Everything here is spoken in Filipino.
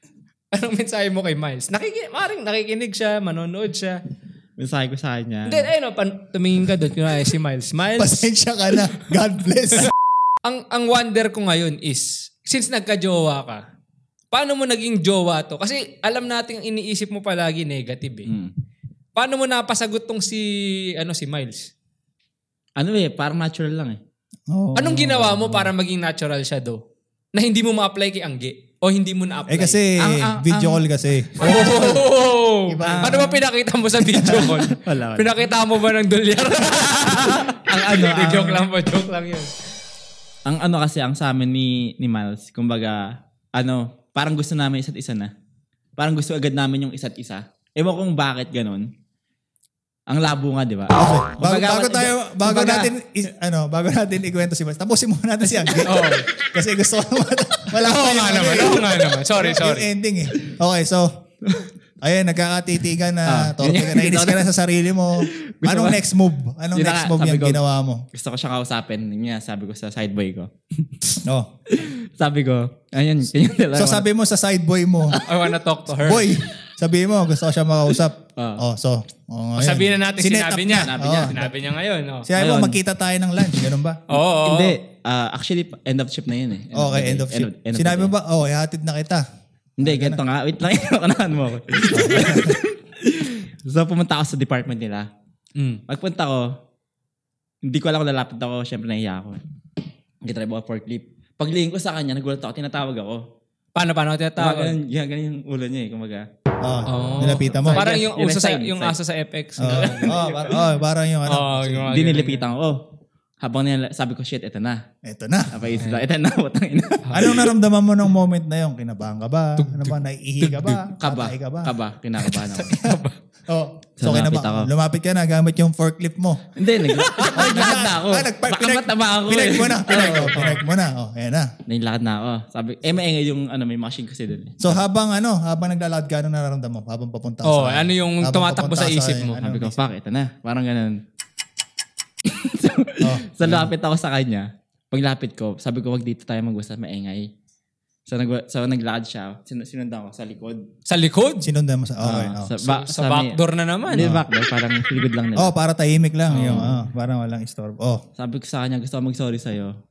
Anong mensahe mo kay Miles? Nakiki maring nakikinig siya, manonood siya. Mensahe ko sa kanya. Then, ayun, o, pan- tumingin ka doon, kunwari si Miles. Miles, Pasensya ka na. God bless. ang, ang wonder ko ngayon is, since nagka-jowa ka, paano mo naging jowa to? Kasi alam natin ang iniisip mo palagi negative eh. Mm. Paano mo napasagot tong si, ano, si Miles? Ano eh, parang natural lang eh. Oo. Anong ginawa mo para maging natural siya do? Na hindi mo ma-apply kay Angge? O hindi mo na-apply? Eh kasi, Ang- ang- video call kasi. Oh! Iba. Ano ba pinakita mo sa video call? Wala, wala. Pinakita mo ba ng dolyar? ang ano, ang- joke lang po, joke lang yun. Ang ano kasi, ang sa amin ni, ni Miles, kumbaga, ano, parang gusto namin isa't isa na. Parang gusto agad namin yung isa't isa. Ewan kung bakit ganun. Ang labo nga, di ba? Bago, Kumbaga, bago tayo, bago kumbaga, natin, is- ano, bago natin ikwento si Miles. Tapusin muna natin si Angge. Oo. Kasi gusto ko naman. Wala Oo nga naman, oo nga naman. Sorry, sorry. Yung ending eh. Okay, so, ayun, nagkakatitigan Ah, na, torpe yun yun. ka na, inis ka na sa sarili mo. Anong ko- next move? Anong Yun na next nga, move sabi yung ko. ginawa mo? Gusto ko siya kausapin. Yun nga, sabi ko sa sideboy ko. No. sabi ko, ayun, yun yung dalawa. So sabi mo sa side boy mo, I wanna talk to her. boy, sabi mo, gusto ko siya makausap. Ah. Oh, so, O, oh, ayun. sabihin na natin, Sinet sinabi up niya. na. Sinabi Oo. niya, sinabi niya ngayon. Oh. Sinabi mo, Ayun. magkita tayo ng lunch, ganun ba? Oo, oo, oo. Hindi. ah, actually, end of trip na yun eh. Okay, the end day. of shift. end the Sinabi mo day. ba, oh, ihatid na kita. Hindi, ganito nga. Wait lang, kanahan mo ako. so, pumunta ako sa department nila. Mm. Pagpunta ko, hindi ko alam kung lalapit ako. Siyempre, nahiya ako. Nagkitrive ako forklift. Paglingin ko sa kanya, nagulat ako. Tinatawag ako. Paano, paano Tama, tinatawag? ganun, ganun, ganun yung ulo niya eh. Kumaga. Oh, Oo. nilapitan mo. Parang Yes, yung, yun ang uso sa, sign, yung sign. asa sa FX. Oh, oh, par- oh, parang yung ano. Oo, yung mga Hindi ganun. nilipitan ko. Oh, habang nila, sabi ko, shit, eto na. Eto na. Napaisip lang, eto na, putang ina. Anong naramdaman mo ng moment na yon? Kinabahan ka ba? Ano ba? Naiihi ka ba? Kaba, Tatay ka ba? kaba, kinakabahan ako. Oh, so Lumapit ako. kinabahan. Lumapit ka na gamit yung forklift mo. Hindi, naglakad na ako. Ah, nagpa- Baka pinag- mataba ako. Pinag eh. mo na. Pinag, oh, pinag mo na. Oh, ayan na. Nailakad na ako. Sabi, eh maingay yung ano, may machine kasi doon. eh. So habang ano, habang naglalakad ka, anong nararamdaman mo? Habang papunta ka Oo, sa- ano yung habang tumatakbo papunta sa ka isip mo? ano, Sabi ko, fuck, ito na. Parang ganun. so, Oh. so, lapit ako sa kanya. Paglapit ko, sabi ko, wag dito tayo mag-usap, maingay. So, nag so naglakad siya. Sin- sinundan ko sa likod. Sa likod? Sinundan mo sa... Okay, Ah, oh. sa, ba- Sa sa may- backdoor na naman. Hindi, backdoor. Parang sa likod lang nila. Oh, para tahimik lang. Yung, oh, parang walang istorbo. Oh. Sabi ko sa kanya, gusto ko mag-sorry sa'yo.